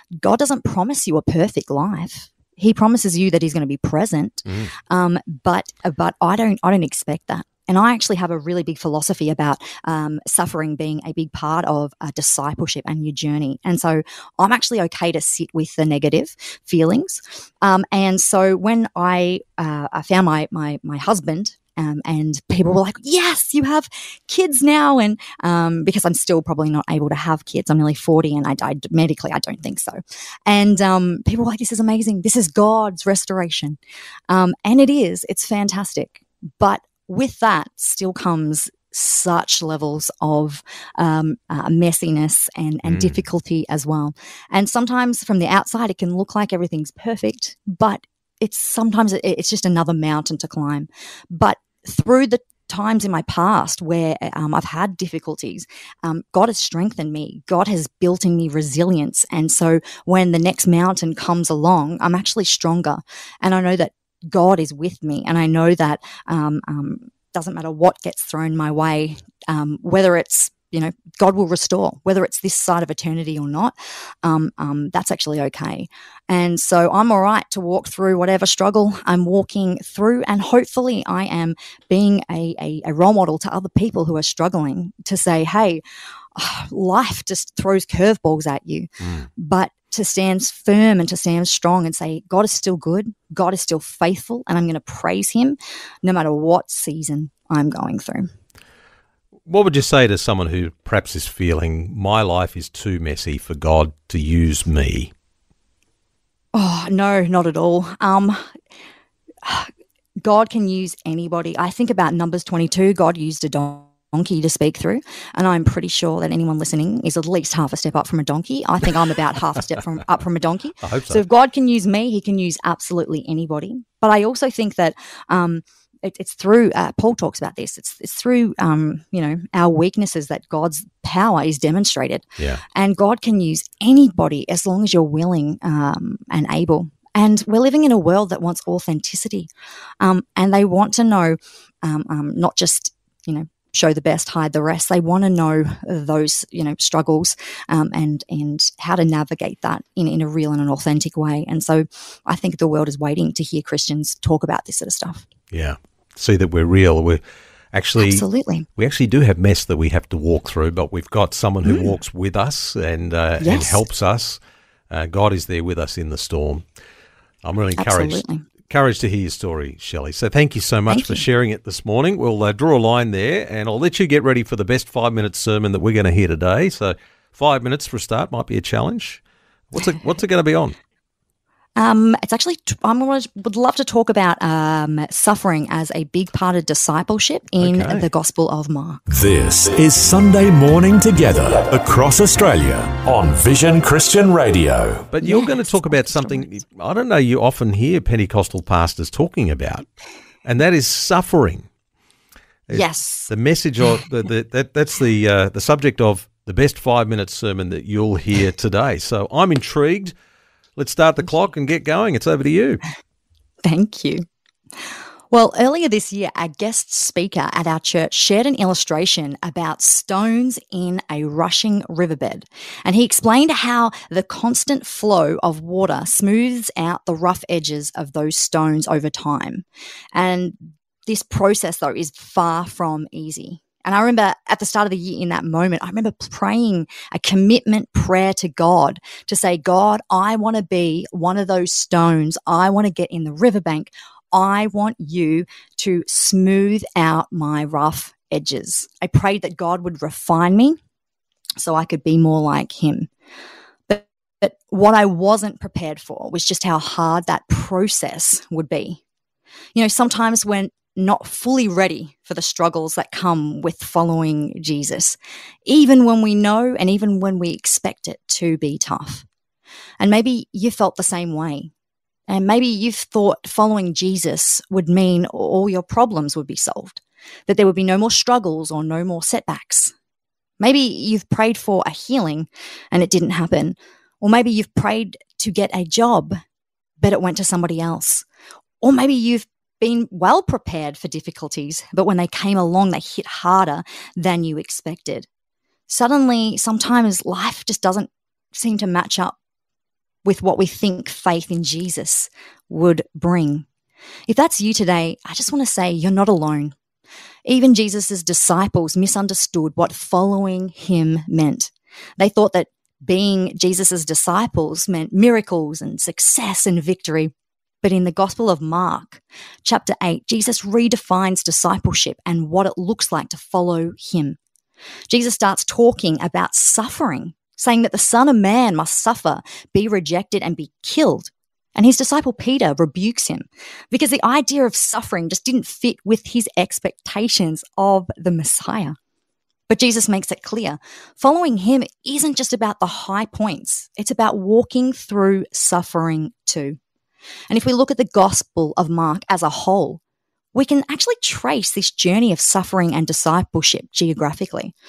God doesn't promise you a perfect life. He promises you that He's going to be present, Mm. um, but but I don't I don't expect that. And I actually have a really big philosophy about um, suffering being a big part of a discipleship and your journey. And so I'm actually okay to sit with the negative feelings. Um, and so when I, uh, I found my, my, my husband, Um, and people were like, yes, you have kids now. And um, because I'm still probably not able to have kids, I'm nearly 40 and I died medically. I don't think so. And um, people were like, this is amazing. This is God's restoration. Um, and it is, it's fantastic. But with that still comes such levels of um, uh, messiness and, and mm. difficulty as well. And sometimes from the outside, it can look like everything's perfect, but it's sometimes it's just another mountain to climb. But through the times in my past where um, I've had difficulties, um, God has strengthened me. God has built in me resilience. And so when the next mountain comes along, I'm actually stronger. And I know that God is with me. And I know that um, um doesn't matter what gets thrown my way, um, whether it's you know God will restore, whether it's this side of eternity or not. Um, um, that's actually okay, and so I'm all right to walk through whatever struggle I'm walking through, and hopefully I am being a, a, a role model to other people who are struggling to say, hey. life just throws curveballs at you, mm. but to stand firm and to stand strong and say, God is still good, God is still faithful, and I'm going to praise Him no matter what season I'm going through. What would you say to someone who perhaps is feeling, my life is too messy for God to use me? Oh, no, not at all. Um, God can use anybody. I think about Numbers 22, God used a dog donkey to speak through. And I'm pretty sure that anyone listening is at least half a step up from a donkey. I think I'm about half a step from up from a donkey. I hope so. so if God can use me, he can use absolutely anybody. But I also think that um, it, it's through uh, Paul talks about this. It's it's through um, you know our weaknesses that God's power is demonstrated. Yeah. And God can use anybody as long as you're willing um, and able. And we're living in a world that wants authenticity, um, and they want to know um, um, not just you know show the best, hide the rest. They want to know those, you know, struggles um, and and how to navigate that in, in a real and an authentic way. And so I think the world is waiting to hear Christians talk about this sort of stuff. Yeah. See that we're real. We're actually absolutely we actually do have mess that we have to walk through, but we've got someone who mm. walks with us and uh, yes. and helps us. Uh, God is there with us in the storm. I'm really encouraged Absolutely courage to hear your story, Shelley. So thank you so much thank for you. sharing it this morning. We'll uh, draw a line there, and I'll let you get ready for the best five minute sermon that we're going to hear today. So five minutes for a start might be a challenge. What's it, what's it going to be on? Um, it's actually, I would love to talk about um, suffering as a big part of discipleship in okay. the Gospel of Mark. This is Sunday Morning Together across Australia on Vision Christian Radio. But you're yes, going to talk about something I don't know you often hear Pentecostal pastors talking about, and that is suffering. It's yes. The message of the, the, that, that's the, uh, the subject of the best five minute sermon that you'll hear today. So I'm intrigued. Let's start the clock and get going. It's over to you. Thank you. Well, earlier this year, a guest speaker at our church shared an illustration about stones in a rushing riverbed. And he explained how the constant flow of water smooths out the rough edges of those stones over time. And this process, though, is far from easy. And I remember at the start of the year in that moment, I remember praying a commitment prayer to God to say, God, I want to be one of those stones. I want to get in the riverbank. I want you to smooth out my rough edges. I prayed that God would refine me so I could be more like him. But, but what I wasn't prepared for was just how hard that process would be. You know, sometimes when not fully ready for the struggles that come with following Jesus, even when we know and even when we expect it to be tough. And maybe you felt the same way. And maybe you've thought following Jesus would mean all your problems would be solved, that there would be no more struggles or no more setbacks. Maybe you've prayed for a healing and it didn't happen. Or maybe you've prayed to get a job, but it went to somebody else. Or maybe you've been well prepared for difficulties, but when they came along, they hit harder than you expected. Suddenly, sometimes life just doesn't seem to match up with what we think faith in Jesus would bring. If that's you today, I just want to say you're not alone. Even Jesus' disciples misunderstood what following him meant. They thought that being Jesus' disciples meant miracles and success and victory. But in the Gospel of Mark, chapter 8, Jesus redefines discipleship and what it looks like to follow him. Jesus starts talking about suffering, saying that the Son of Man must suffer, be rejected, and be killed. And his disciple Peter rebukes him because the idea of suffering just didn't fit with his expectations of the Messiah. But Jesus makes it clear following him isn't just about the high points, it's about walking through suffering too. And if we look at the Gospel of Mark as a whole, we can actually trace this journey of suffering and discipleship geographically.